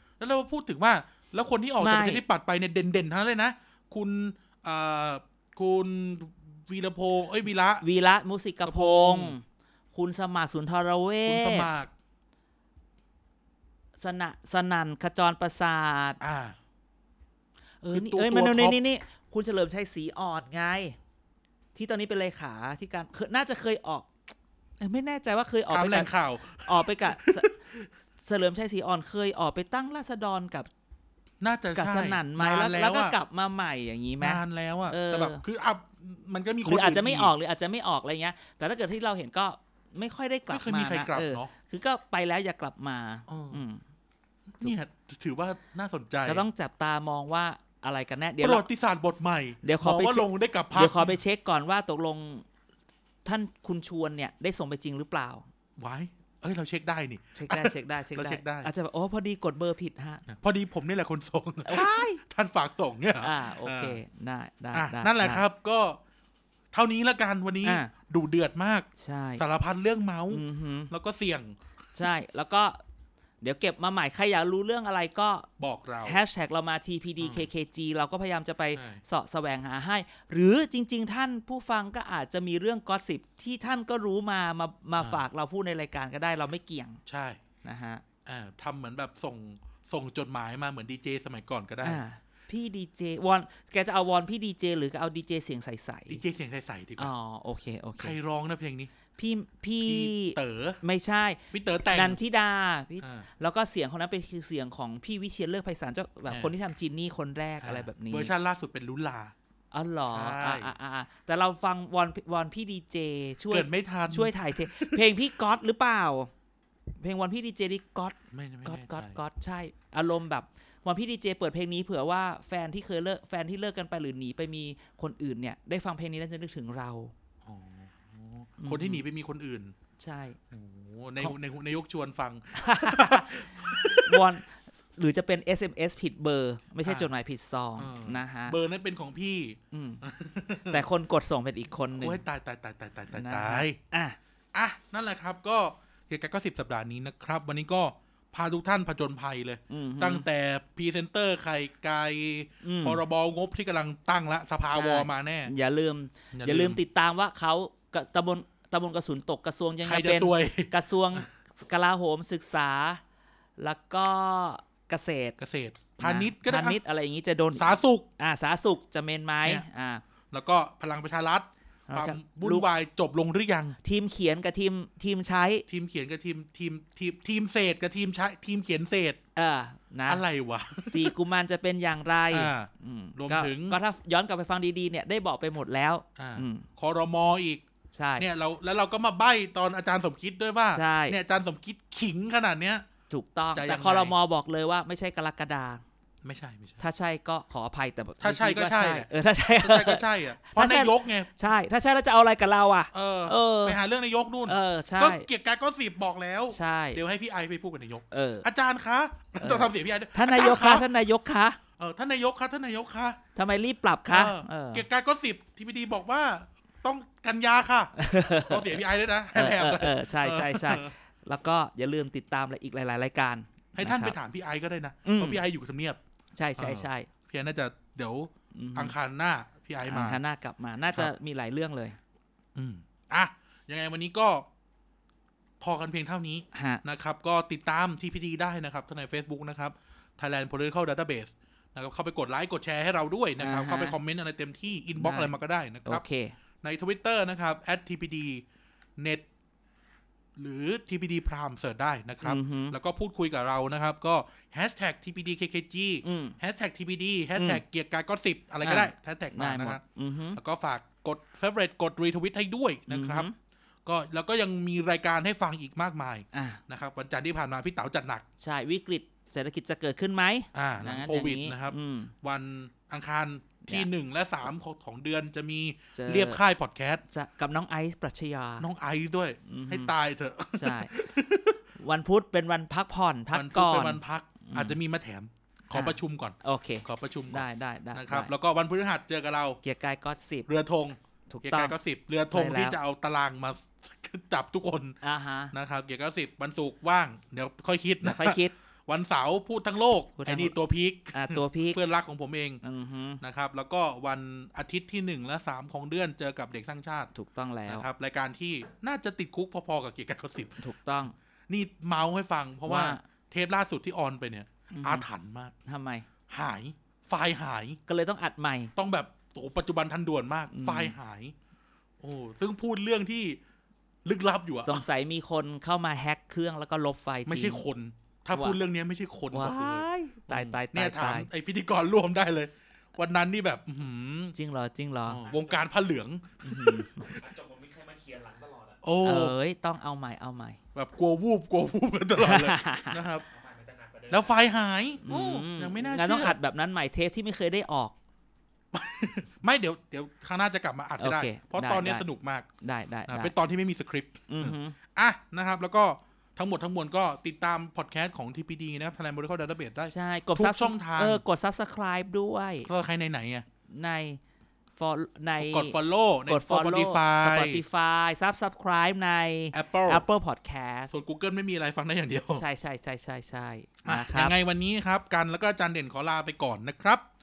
แล้วเราพูดถึงว่า แล้วคนที่ออกจาก ไม่ ประชาธิปัตย์ไปเนี่ยเด่นๆทั้งนั้นเลยนะ คุณอ่าคุณวีรพงษ์เอ้ยวีระ วีระมุสิกพงศ์ อืม คุณสมัครสุนทรเว คุณ ช สมัคร สนะสนันขจรประสาท อ่า เออ คือ นี่ ตัว เอ้ย ตัว มันนี่ top นี่นี่คุณเฉลิมชัยศรีออดไง ที่ตอนนี้เป็นเลขาที่การเคยน่าจะเคยออกเอ้ยไม่แน่ใจว่าเคยออก ตาม ไป แหล่ กับ งข่าว ออกไปกับ เสเฉลิมชัยศรีอ่อนเคยออกไปตั้งราษฎรกับ น่าจะ กับ ใช่ สนันไหม นา แล้ว น แล้วก็ อะ กลับมาใหม่อย่างนี้ไหม นานแล้วอะ เออ แต่แบบคืออ่ะมันก็มีค ห น รืออาจจะไม่ น ออกหรืออาจจะไม่ออกอะไรเงี้ย แต่ถ้าเกิดที่เราเห็นก็ไม่ค่อยได้กลับ ไม่เคย มา มีใครกลับ เออ เนาะ คือก็ไปแล้วอย่ากลับมา เอออื ม เนี่ยถือว่าน่าสนใจ ก็ต้องจับตามองว่าอะไรกันแน่ เดี๋ย ป ว ระ เรา วัติศาสตร์บทใหม่ เดี๋ยวขอไป หมว่า เช็ค ลงได้กลับพั เดี๋ยวขอไปเช็คก่อนว่าตกลงท่านคุณชวนเนี่ย ได้ส่งไปจริงหรือเปล่า ไว้ เอ้ย เราเช็คได้นี่ เช็คได้ เช็คได้ เช็ค เราเช็คได้ ได้ อาจจะแบบโอ้พอดีกดเบอร์ผิดฮะ พอดีผมนี่แหละคนส่ง ว้าย ท่านฝากส่งเนี่ย อ่าโอเค ได้ได้ อ่ะ ได้ นั่นแหละครับก็เท่านี้ละกันวันนี้ อ่ะ ดูเดือดมาก ใช่ สารพันเรื่องเมาส์ อือหือ แล้วก็เสี่ยง ใช่ แล้วก็ เดี๋ยวเก็บมาใหม่ ใครอยากรู้เรื่องอะไรก็ บอกเรา แฮชแท็กเรามา TPDKKG เราก็พยายามจะไป ใช่ เสาะแสวงหาให้ หรือจริง ๆ ท่านผู้ฟังก็อาจจะมีเรื่องก็สิบที่ท่านก็รู้มามามาฝากเราพูดในรายการก็ได้เราไม่เกี่ยง ใช่ นะฮะ อ่าทำเหมือนแบบส่งส่งจดหมายมาเหมือนดีเจสมัยก่อนก็ได้ อ่าพี่ดีเจวอนแกจะเอาวอนพี่ดีเจหรือเอาดีเจเสียงใส ดีเจเสียงใสๆดีก ๆอ๋ว่าอโอเคโอเค ใครร้องนะเพลงนี้ พี่พี่ พี่เต๋อ ไม่ใช่ พี่เต๋อแต่ง นันทิดาพี่ อ่า แล้วก็เสียงของนั้นเป็นคือเสียงของพี่วิเชียนเลิกไพศาลเจ้าแบบ อ่า คนที่ทำจินนี่คนแรกอะไรแบบนี้ เวอร์ชันล่าสุดเป็นลุลา อ๋อเหรอ ใช่ อ่าอ่าอ่าแต่เราฟังวอนวอนพี่ดีเจช่วย เกิดไม่ทัน ช่วยถ่ายเท เพลงพี่ก๊อตหรือเปล่า เพลงวอนพี่ดีเจนี่ก๊อต ไม่ไม่ ก๊อต แน่ ก๊อต ใจ ก๊อตใช่ อารมณ์แบบวอนพี่ดีเจเปิดเพลงนี้เผื่อว่าแฟนที่เคยเลิกแฟนที่เลิกกันไปหรือหนีไปมีคนอื่นเนี่ย ได้ฟังเพลงนี้แล้วจะนึกถึงเรา อ๋อคนที่หนีไปมีคนอื่น ใช่ โอ้โหใน ของ ในในยกชวนฟัง วอนหรือจะเป็น SMS ผิดเบอร์ ไม่ใช่ อ่ะ จดหมายผิดซอง เออ นะฮะ เบอร์นั้นเป็นของพี่ อืมแต่คนกดส่งเป็นอีกคนหนึ่ง โอ้ยตายตายตายตายตายตาย นะ ตาย อ่ะ อ่ะนั่นแหละครับ ก็เหตุการณ์ก็สิบสัปดาห์นี้นะครับ วันนี้ก็พาทุกท่านผจญภัยเลย อืม ตั้งแต่พรีเซนเตอร์ไข่ไก่ อืม พรบงบที่กำลังตั้งละสภา ใช่ วอมาแน่ อย่าลืม อย่าลืมติดตามว่าเขากระตำบลตำบลกระสุนตกกระทรวงยัง ใคร ไง จะ เป็น ซวย กระทรวงกลาโหมศึกษา แล้วก็เกษตร เกษตรพาณิชย์ก็ได้ พาณิชย์อะไรอย่างนี้จะโดน สาธารณสุข อ่าสาธารณสุขจะเมนไหม เนี่ย อ่า แล้วก็พลังประชารัฐความวุ่นวายจบลงหรือยัง ทีมเขียนกับทีมทีมใช้ ทีมเขียนกับทีมทีมทีมทีมเศษกับทีมใช้ทีมเขียนเศษ เออนะ อะไรวะ สีกุมารจะเป็นอย่างไร อ่า อืม รวม ก็ ถึง ก็ถ้าย้อนกลับไปฟังดีๆเนี่ยได้บอกไปหมดแล้ว อ่า อืม คอรมออีก ใช่ เนี่ยเราแล้วเราก็มาใบ้ตอนอาจารย์สมคิดด้วยว่า ใช่ เนี่ยอาจารย์สมคิดขิงขนาดเนี้ย ถูกต้อง จะยังไง แต่คอรมอบอกเลยว่าไม่ใช่กรกฎาคม ไม่ใช่ไม่ใช่ ถ้าใช่ก็ขออภัยแต่ ถ้าใช่ก็ใช่แหละ เออถ้าใช่ ถ้าใช่ก็ใช่อ่ะเพราะ ถ้าใช่ นายกไง ใช่ ถ้าใช่แล้วจะเอาอะไรกับเราอ่ะ เออ เออ ไปหาเรื่องนายกนู่น เออ ใช่ ก็เกียรติกายก็สิบบอกแล้ว ใช่ เดี๋ยวให้พี่ไอไปพูดกับนายก เออ อาจารย์คะ เออ ต้องทำเสียงพี่ไอด้วย ท่านนายก อ คะ จร ท่านนายกคะ เออท่านนายกคะท่านนายกคะ ทำไมรีบปรับคะ เออ เออ เกียรติกายก็สิบทีพีดีบอกว่า ต้องกันยาค่ะต้องเสียงพี่ไอด้วยนะ เออ แหบ เออๆนะ เออใช่ใช่ใช่ เออ แล้วก็อย่าลืมติดตามอีกหลาย ๆ รายการ ให้ท่าน นะค ไป รับ ถามพี่ไอซ์ก็ได้นะ อืม เพราะพี่ไอซ์อยู่ทำเนียบ ใช่ใช่ เออ ใช่ พี่ไอซ์น่าจะเดี๋ยว อืม อังคารหน้าพี่ไอซ์ อั มา งคารหน้ากลับมา น่าจะ ครับ มีหลายเรื่องเลย อืมอ่ะยังไงวันนี้ก็พอกันเพียงเท่านี้ ฮะ นะครับ ก็ติดตาม TPD ได้นะครับทั้งใน Facebook นะครับ Thailand Political Database นะครับเข้าไปกดไลค์กดแชร์ให้เราด้วยนะครับ อ่าฮะ เข้าไปคอมเมนต์อะไรเต็มที่ inbox ได้ อะไรมาก็ได้นะค โอ รับ เค ใน Twitter นะครับ @tpd net หรือ TPD พรามเสิร์ชได้นะครับ อือฮึ แล้วก็พูดคุยกับเรานะครับ ก็ hashtag #TPDKKG อืม hashtag #TPD hashtag เกียร์กายก็สิบอะไรก็ได้ อ่า แฮชแท็ก ได้หมานะ ม ค ด รับ อือฮึ แล้วก็ฝากกด favorite กด retweet ให้ด้วยนะครับ อือฮึ ก็แล้วก็ยังมีรายการให้ฟังอีกมากมาย อ่า นะครับวันจันทร์ที่ผ่านมาพี่เต๋าจัดหนัก ใช่วิกฤตเศรษฐกิจจะเกิดขึ้นไหม อ่าหลัง นะ โควิด เดือ นะครับ อืม วันอังคารที่ เนี่ย หนึ่งและสามของของเดือนจะมี เจอ เรียบค่ายพอดแคสต์ จะกับน้องไอซ์ปรัชญา น้องไอซ์ด้วย อือฮึ ให้ตายเถอะ ใช่ วันพุธเป็นวันพักผ่อนพัก วัพุธ ก่อ เป็น นวันพัก อาจจะมีมาแถม ขอ ค่ะ ประชุมก่อน โอเค ขอประชุมก่อ ได้ น ได้ได้ นะครับ ได้ แล้วก็วันพฤหัสเจอกับเรา เกียร์กายก็สิบ เรือธง ถูก เกียต้อกร์าง ยก็สิบเรือธง ใช่แล้ว ที่จะเอาตารางมา จับทุกคน อ่าฮะ นะครับเกียร์กายสิบวันศุกร์ว่างเดี๋ยวค่อยคิด เดี๋ย นะ วค่อยคิด วันเสาร์พูดทั้งโลก พูดทั้ง ไอ้นี่ตัวพีค อ่าตัวพีค เพื่อนรักของผมเอง อือฮึ นะครับ แล้วก็วันอาทิตย์ที่หนึ่งและสามของเดือนเจอกับเด็กสร้างชาติ ถูกต้องแล้ว นะครับรายการที่น่าจะติดคุกพอๆกับเกียรติกายกสิบ ถูกต้อง นี่เมาส์ให้ฟัง เพราะว่า ว่า เทปล่าสุดที่ออนไปเนี่ย อือ อา ฮึ ถรรพ์มาก ทำไม หาย ไฟล์หาย ก็เลยต้องอัดใหม่ ต้องแบบโอ้ปัจจุบันทันด่วนมาก อืม ไฟล์หาย โอ้ซึ่งพูดเรื่องที่ลึกลับอยู่อะ สงสัยมีคนเข้ามาแฮ็กเครื่องแล้วก็ลบไฟล์ ไม่ใช่ ทิ้ง คน ถ้า ว่า พูดเรื่องเนี้ยไม่ใช่คน ว้ บอกเลย ายตายตายตาเนี่ย ย ถาม ตาย ไอพิธีกรรวมได้เลย วันนั้นนี่แบบ อื้อหือ จริงเหรอจริงเหรอ อ๋อวงการผ้าเหลือง จบมันมีใครมาเขียนหลังตลอดอ่ะ โอ้ เอ้ยต้องเอาใหม่เอาใหม่ แบบกลัววูบกลัววูบกันตลอดเลยนะครับ เอาใหม่มันจะหนักกว่าเดิม แล้วไฟล์หายโอ้ อื ยังไม่น่า งั้ เชื่ นต้อง อ อัดแบบนั้นใหม่เทปที่ไม่เคยได้ออก ไม่เดี๋ยวเดี๋ยวข้างหน้าจะกลับมาอัดให้ได้ โอเค เพราะ ได้ ตอนเนี้ย ได้ สนุกมาก ได้ได้ นะ ได้ เป็นตอนที่ไม่มีสคริปต์ อือฮึ อ่ะนะครับ แล้วก็ทั้งหมดทั้งมวลก็ติดตามพอดแคสต์ของ TPD นะครับ Thailand Medical Database ได้ ใช่กด ทุก Subs- ช่องทาง เออกด subscribe ด้วย ก็ใครในไหนๆอ่ะ ใน for ใน กด follow ใน กด follow Spotify Spotify sub subscribe ใน Apple Apple Podcast ส่วน Google ไม่มีอะไรฟังได้อย่างเดียว ใช่ใช่ใช่ใช่ใช่ อ่ะ นะครั ยั บ งไงวันนี้ครับ กันแล้วก็อาจารย์เด่นขอลาไปก่อนนะครับ